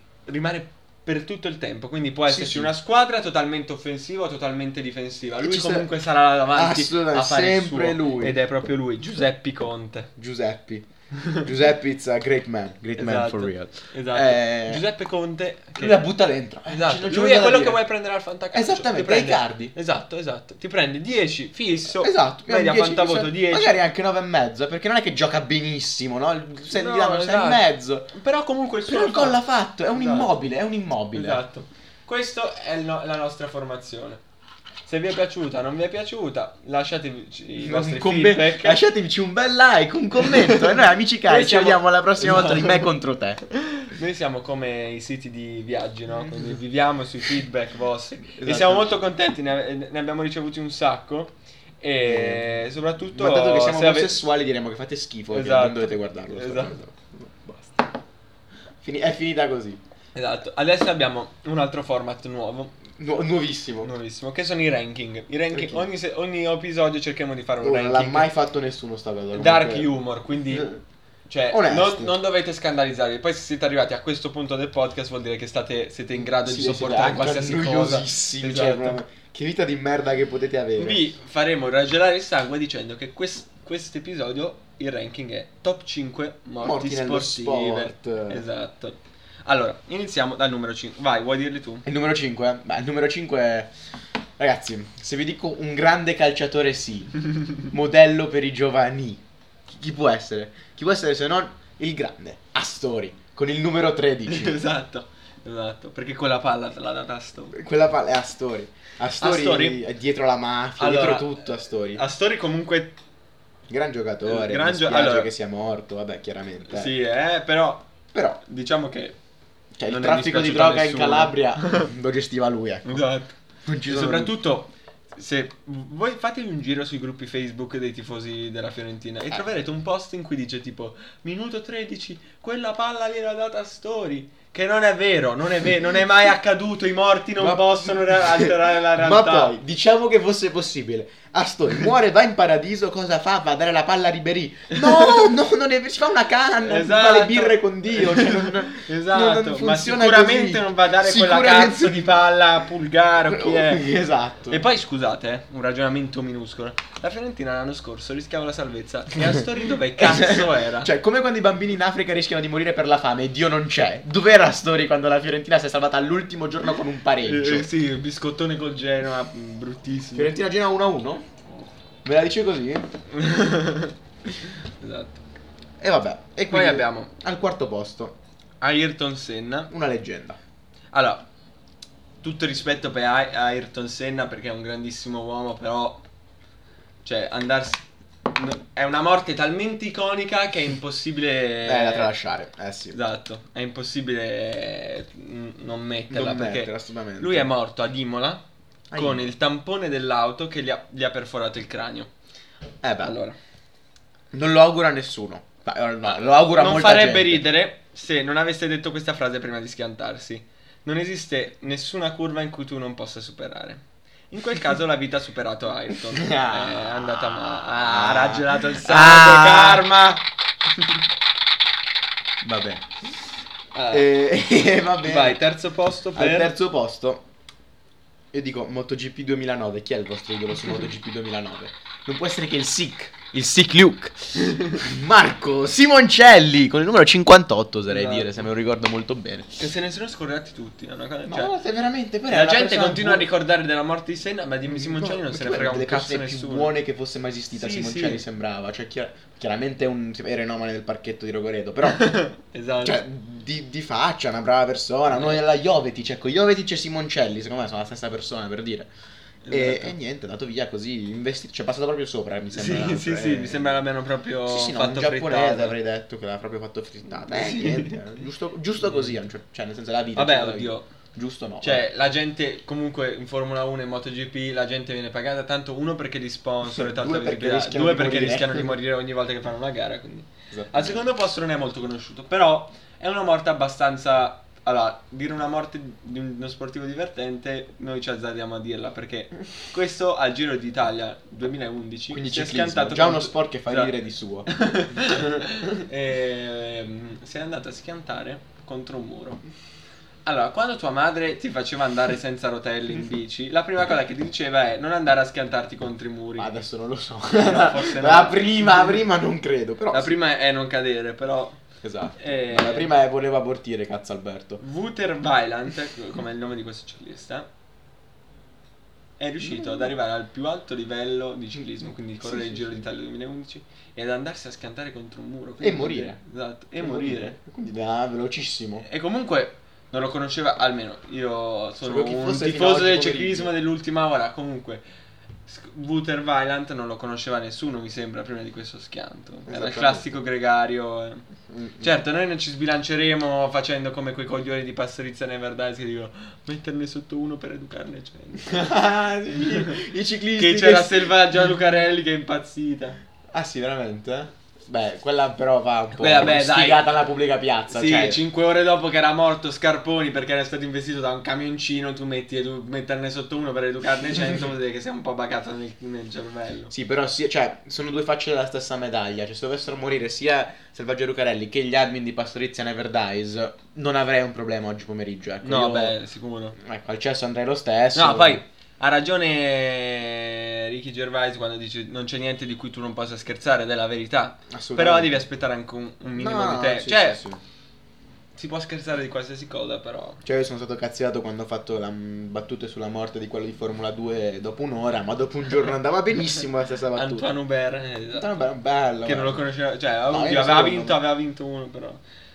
rimane per tutto il tempo, quindi può Sì, esserci sì. una squadra totalmente offensiva o totalmente difensiva. E Lui ci sarà- comunque sarà là davanti a Assolutamente, fare il sempre suo. lui. ed è proprio lui, Giuseppe Conte. Giuseppe. Giuseppe is a great man, great man Esatto. for real. Esatto. Eh, Giuseppe Conte che- Lui la butta dentro. Eh, Esatto, cioè, non c'è lui nulla è da quello dire. che vuoi prendere al fantacalcio. Esattamente, Ti prende- Icardi. Esatto, esatto. Ti prendi 10 fisso. Esatto, media 10, fantavoto se- 10. Magari anche 9 e mezzo, eh, perché non è che gioca benissimo, no? Se No, gli danno 6 esatto. e mezzo. Però comunque il suo Però il gol l'ha fatto. fatto, è un Esatto. immobile, è un immobile. Esatto. Questa è il no- la nostra formazione. Se vi è piaciuta, non vi è piaciuta, lasciatevi i vostri Un commen- feedback. Lasciateci un bel like, un commento. e noi, amici cari, Noi ci siamo- Esatto. vediamo la prossima volta di No. me contro te. Noi siamo come i siti di viaggi, no? Quindi viviamo sui feedback vostri. E Esatto. siamo molto contenti, ne, ne abbiamo ricevuti un sacco. E Eh, soprattutto... Eh, Ma dato Mm. che siamo se ave- omosessuali, diremo che fate schifo. Esatto. quindi Non dovete guardarlo. sto Esatto. fatto. Basta. Fini- è finita così. Esatto, adesso abbiamo un altro format nuovo, Nu- nuovissimo. nuovissimo, che sono i ranking. I ranking, Ranking. Ogni, se- ogni episodio cerchiamo di fare un Oh, non l'ha ranking. mai fatto nessuno sta cosa. Dark comunque. Eh. humor, quindi cioè, Onesti. non, non dovete scandalizzarvi. Poi se siete arrivati a questo punto del podcast vuol dire che state, siete in grado Sì, di sì, esatto. sopportare anche qualsiasi cosa. noiosissimi, Esatto. cioè, proprio- che vita di merda che potete avere. Vi faremo raggelare il sangue dicendo che quest- questo episodio il ranking è top 5 morti, Morti nello sportive. sport. Esatto. Allora, iniziamo dal numero 5. Vai, vuoi dirli tu? Il numero 5? Beh, il numero 5 è... Ragazzi, se vi dico un grande calciatore sì, modello per i giovani, chi, chi può essere? Chi può essere se non il grande Astori, con il numero 13. esatto, esatto, perché quella palla te l'ha data Astori. Quella eh, palla è Astori. Astori, Astori? è eh, dietro la mafia, Allora, dietro tutto Astori. Astori comunque Gran giocatore, Gran mi gio- spiace allora- che sia morto, vabbè, chiaramente. eh. sì, eh, però Però, diciamo che cioè, il Non è traffico di dispiaciuto droga a in nessuno. Calabria lo gestiva lui, ecco. esatto. Non ci E sono soprattutto se voi fatevi un giro sui gruppi Facebook dei tifosi della Fiorentina e Eh. troverete un post in cui dice tipo minuto 13, quella palla gliela data Astori. Che non è vero, non è vero, non è mai accaduto, i morti non Ma- possono ra- alterare la realtà. Ma poi, diciamo che fosse possibile. Astori muore, va in paradiso, cosa fa? Va a dare la palla a Ribéry. No, no, non è, ci fa una canna, Esatto. fa le birre con Dio. cioè, non- esatto, non- non ma funziona sicuramente così. non va a dare quella Sicuramente- cazzo di palla a Pulgaro, chi è? Esatto. E poi scusate, eh, un ragionamento minuscolo. La Fiorentina l'anno scorso rischiava la salvezza e Astori dove cazzo era? Cioè, come quando i bambini in Africa rischiano di morire per la fame e Dio non c'è. Dov'era Astori quando la Fiorentina si è salvata all'ultimo giorno con un pareggio? Eh, sì, il biscottone col Genoa, mh, bruttissimo. Fiorentina Genoa 1-1? Me la dice così? esatto. E vabbè. E Poi quindi abbiamo al quarto posto Ayrton Senna. una leggenda. Allora, tutto rispetto per Ay- Ayrton Senna perché è un grandissimo uomo, però cioè andarsi no- è una morte talmente iconica che è impossibile... Eh, da tralasciare. Eh sì. Esatto, è impossibile mm, non metterla non perché mettere, assolutamente. lui è morto ad Imola Ah, con Imola. il tampone dell'auto che gli ha, gli ha perforato il cranio. Eh beh, Allora, non lo augura nessuno. Ma, eh, no, lo augura non molta farebbe gente. ridere se non avesse detto questa frase prima di schiantarsi. Non esiste nessuna curva in cui tu non possa superare. In quel caso la vita ha superato Ayrton. Eh, È andata male. Ah, ha raggelato il sangue, Ah. karma. Vabbè. Ah. Eh, va bene. Vai, terzo posto per... Al terzo posto, io dico MotoGP 2009. Chi è il vostro idolo su MotoGP 2009? Non può essere che il Sick. Il Sick Luke. Marco Simoncelli con il numero 58, oserei Esatto. dire, se me lo ricordo molto bene. Che se ne sono scordati tutti. è una cosa- Ma cioè, guarda, veramente poi la gente continua a ricordare della morte di Senna, ma di Simoncelli non No, se ne perché frega era una un delle cazzo persone nessuno. più buone che fosse mai esistita Sì, Simoncelli sì. sembrava cioè chiar- chiaramente è un era enomane del parchetto di Rogoredo però esatto. cioè, di, di faccia una brava persona noi alla Jovetic ecco Jovetic e Simoncelli secondo me sono la stessa persona per dire eh, e, Esatto. e niente è andato via così investito cioè è passato proprio sopra mi Sì, sembra sì, sì, eh. mi sembra l'abbiano proprio sì, sì, no, un fatto giapponese frittata. avrei detto che l'ha proprio fatto frittata. Eh, Sì. Mm. niente, eh, giusto, giusto così, cioè, cioè, nel senso la vita. Vabbè, cioè, la vita. oddio. Giusto no. Cioè, la gente, comunque, in Formula 1 e MotoGP, la gente viene pagata tanto, uno perché li sponsor e tanto Due per perché tirare- rischiano due di perché morire. rischiano di morire ogni volta che fanno una gara, quindi... Esatto. Al secondo posto non è molto conosciuto, però è una morte abbastanza... Allora, dire una morte di uno sportivo divertente, noi ci azzardiamo a dirla, perché questo al Giro d'Italia 2011 Quindi si è ciclismo, schiantato... già contro- uno sport che fa Esatto. ridere di suo. Eh, Ehm, si è andato a schiantare contro un muro. Allora, quando tua madre ti faceva andare senza rotelle in bici, la prima cosa che ti diceva è non andare a schiantarti contro i muri. Ma adesso non lo so. forse no. La prima, la prima non credo, però. La sì. prima è non cadere, però... Esatto. Eh, La prima è voleva abortire, cazzo Alberto. Wouter Weiland, come è il nome di questo ciclista, è riuscito ad arrivare al più alto livello di ciclismo, quindi correre Sì, il sì, Giro sì. d'Italia 2011, e ad andarsi a schiantare contro un muro. quindi- morire. Esatto, e morire. Quindi da velocissimo. E comunque non lo conosceva, almeno io sono Sapevo chi un fosse fino a tifoso oggi del pomeriggio. ciclismo dell'ultima ora, comunque Sc- Wouter Weiland non lo conosceva nessuno, mi sembra, prima di questo schianto. Era il Esattamente. classico gregario. eh. Mm. Certo, noi non ci sbilanceremo facendo come quei coglioni di Passerizia Neverdice che dicono metterne sotto uno per educarne 100. Ah, sì, I ciclisti. che c'era che- Selvaggia Lucarelli che è impazzita. Ah, sì, veramente? Beh, quella però va un po' Quella, beh, dai. sfigata alla pubblica piazza. Sì, cioè, 5 ore dopo che era morto Scarponi perché era stato investito da un camioncino, tu metti edu- metterne sotto uno per educarne 100 vuol dire che sei un po' bagato nel, nel cervello. Sì, però sì, cioè, sono due facce della stessa medaglia. Cioè, se dovessero morire sia Selvaggio Lucarelli che gli admin di Pastorizia Never Dies, non avrei un problema oggi pomeriggio. Ecco, No, Io- beh, sicuro. Ecco, al cesso andrei lo stesso. No, poi ha ragione Ricky Gervais quando dice non c'è niente di cui tu non possa scherzare, ed è la verità. Assolutamente. Però devi aspettare anche un, un minimo No, di te. sì, cioè, sì, sì. si può scherzare di qualsiasi cosa, però... Cioè, io sono stato cazziato quando ho fatto la mm, battute sulla morte di quello di Formula 2 dopo un'ora, ma dopo un giorno andava benissimo la stessa battuta. Antoine Hubert, eh, esatto. Antoine Hubert, bello, Che non lo bello. conosceva, cioè, No, oddio, io lo aveva sapevo, vinto, ma- aveva vinto uno, però.